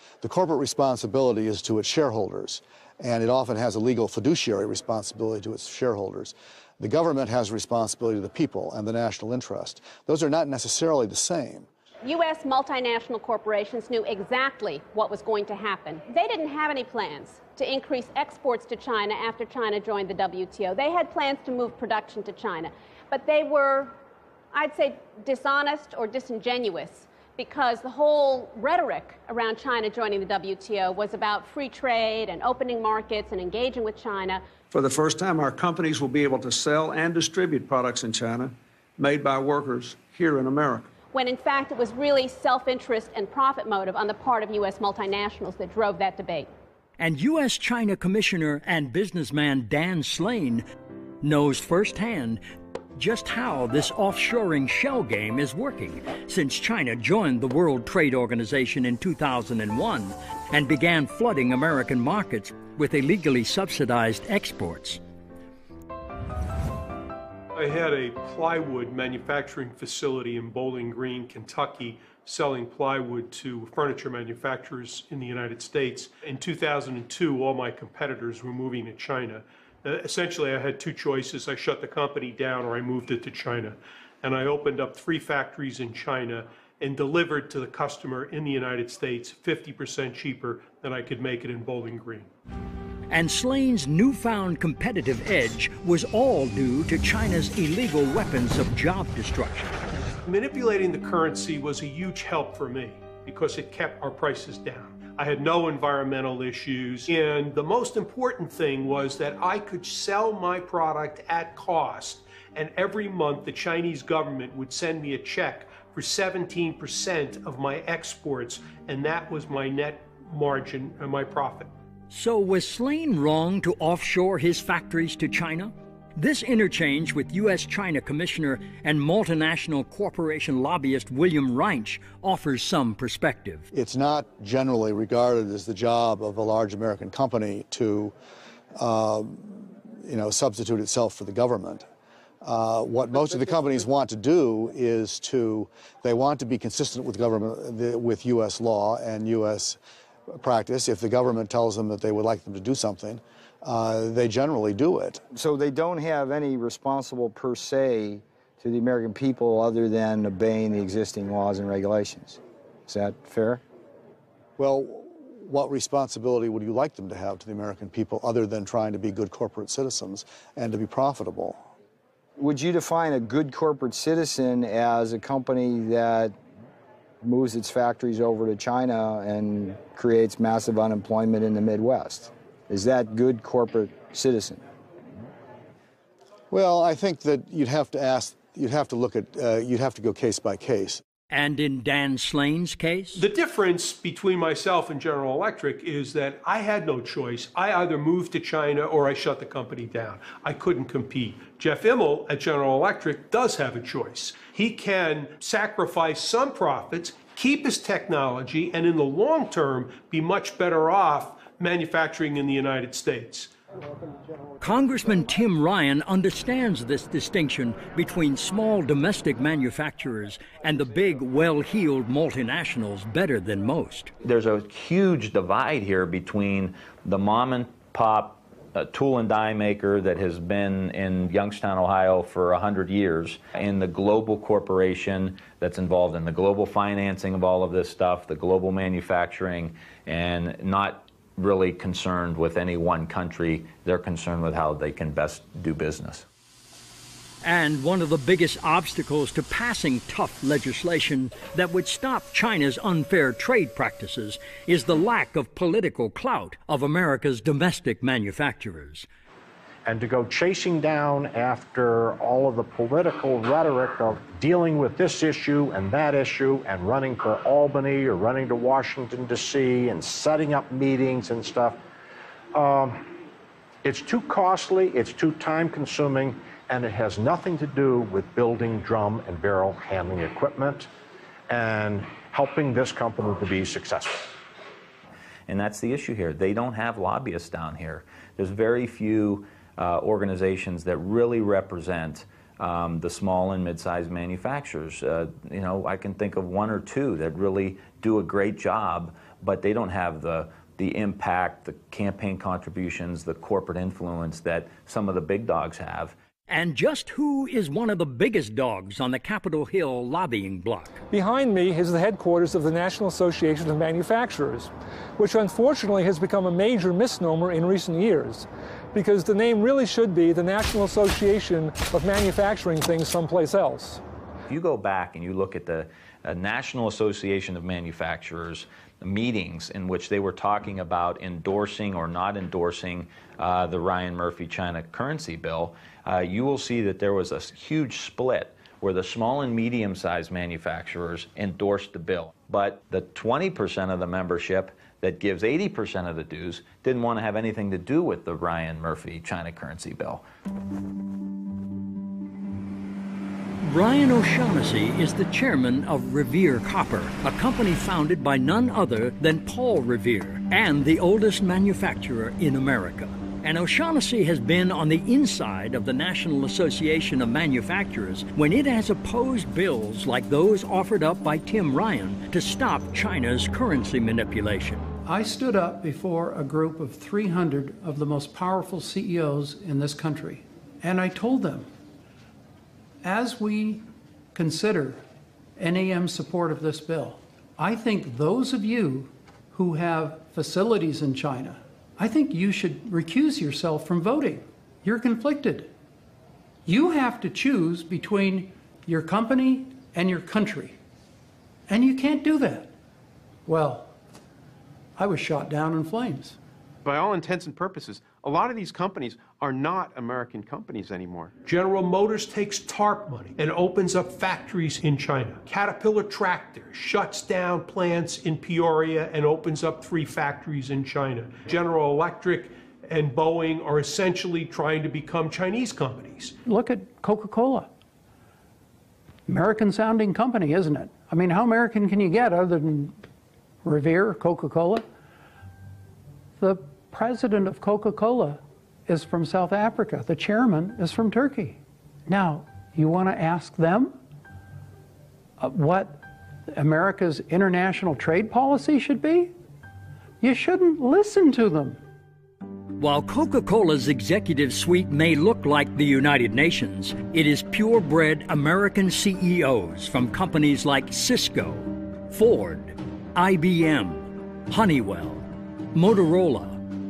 The corporate responsibility is to its shareholders, and it often has a legal fiduciary responsibility to its shareholders. The government has responsibility to the people and the national interest. Those are not necessarily the same. U.S. multinational corporations knew exactly what was going to happen. They didn't have any plans to increase exports to China after China joined the WTO. They had plans to move production to China, but they were, I'd say, dishonest or disingenuous because the whole rhetoric around China joining the WTO was about free trade and opening markets and engaging with China. For the first time, our companies will be able to sell and distribute products in China made by workers here in America when in fact it was really self interest and profit motive on the part of U.S. multinationals that drove that debate. And U.S. China Commissioner and businessman Dan Slane knows firsthand just how this offshoring shell game is working since China joined the World Trade Organization in 2001 and began flooding American markets with illegally subsidized exports. I had a plywood manufacturing facility in Bowling Green, Kentucky, selling plywood to furniture manufacturers in the United States. In 2002, all my competitors were moving to China. Uh, essentially, I had two choices. I shut the company down or I moved it to China. And I opened up three factories in China and delivered to the customer in the United States 50% cheaper than I could make it in Bowling Green. And Slane's newfound competitive edge was all due to China's illegal weapons of job destruction. Manipulating the currency was a huge help for me because it kept our prices down. I had no environmental issues. And the most important thing was that I could sell my product at cost. And every month, the Chinese government would send me a check for 17% of my exports. And that was my net margin and my profit. So was Slane wrong to offshore his factories to China? This interchange with U.S. China Commissioner and multinational corporation lobbyist William Reinsch offers some perspective. It's not generally regarded as the job of a large American company to, uh, you know, substitute itself for the government. Uh, what most of the companies want to do is to, they want to be consistent with government, with U.S. law and U.S practice. If the government tells them that they would like them to do something, uh, they generally do it. So they don't have any responsible per se to the American people other than obeying the existing laws and regulations. Is that fair? Well, what responsibility would you like them to have to the American people other than trying to be good corporate citizens and to be profitable? Would you define a good corporate citizen as a company that moves its factories over to China and creates massive unemployment in the Midwest. Is that good corporate citizen? Well, I think that you'd have to ask, you'd have to look at, uh, you'd have to go case by case. And in Dan Slane's case? The difference between myself and General Electric is that I had no choice. I either moved to China or I shut the company down. I couldn't compete. Jeff Immelt at General Electric does have a choice. He can sacrifice some profits, keep his technology, and in the long term be much better off manufacturing in the United States. Congressman Tim Ryan understands this distinction between small domestic manufacturers and the big, well heeled multinationals better than most. There's a huge divide here between the mom and pop uh, tool and die maker that has been in Youngstown, Ohio for 100 years, and the global corporation that's involved in the global financing of all of this stuff, the global manufacturing, and not really concerned with any one country. They're concerned with how they can best do business. And one of the biggest obstacles to passing tough legislation that would stop China's unfair trade practices is the lack of political clout of America's domestic manufacturers. And to go chasing down after all of the political rhetoric of dealing with this issue and that issue and running for Albany or running to Washington, D.C., and setting up meetings and stuff, um, it's too costly, it's too time consuming and it has nothing to do with building drum and barrel handling equipment and helping this company to be successful. And that's the issue here. They don't have lobbyists down here. There's very few uh, organizations that really represent um, the small and mid-sized manufacturers. Uh, you know, I can think of one or two that really do a great job, but they don't have the the impact, the campaign contributions, the corporate influence that some of the big dogs have. And just who is one of the biggest dogs on the Capitol Hill lobbying block? Behind me is the headquarters of the National Association of Manufacturers, which unfortunately has become a major misnomer in recent years, because the name really should be the National Association of Manufacturing Things someplace else. If you go back and you look at the uh, National Association of Manufacturers meetings in which they were talking about endorsing or not endorsing uh, the Ryan Murphy China currency bill, uh, you will see that there was a huge split where the small and medium sized manufacturers endorsed the bill. But the 20% of the membership that gives 80% of the dues didn't want to have anything to do with the Ryan Murphy China currency bill. Brian O'Shaughnessy is the chairman of Revere Copper, a company founded by none other than Paul Revere and the oldest manufacturer in America. And O'Shaughnessy has been on the inside of the National Association of Manufacturers when it has opposed bills like those offered up by Tim Ryan to stop China's currency manipulation. I stood up before a group of 300 of the most powerful CEOs in this country, and I told them as we consider NAM support of this bill, I think those of you who have facilities in China, I think you should recuse yourself from voting. You're conflicted. You have to choose between your company and your country. And you can't do that. Well, I was shot down in flames. By all intents and purposes, a lot of these companies are not American companies anymore. General Motors takes TARP money and opens up factories in China. Caterpillar Tractor shuts down plants in Peoria and opens up three factories in China. General Electric and Boeing are essentially trying to become Chinese companies. Look at Coca Cola. American sounding company, isn't it? I mean, how American can you get other than Revere, Coca Cola? The president of Coca Cola is from South Africa, the chairman is from Turkey. Now, you want to ask them uh, what America's international trade policy should be? You shouldn't listen to them. While Coca Cola's executive suite may look like the United Nations, it is purebred American CEOs from companies like Cisco, Ford, IBM, Honeywell, Motorola,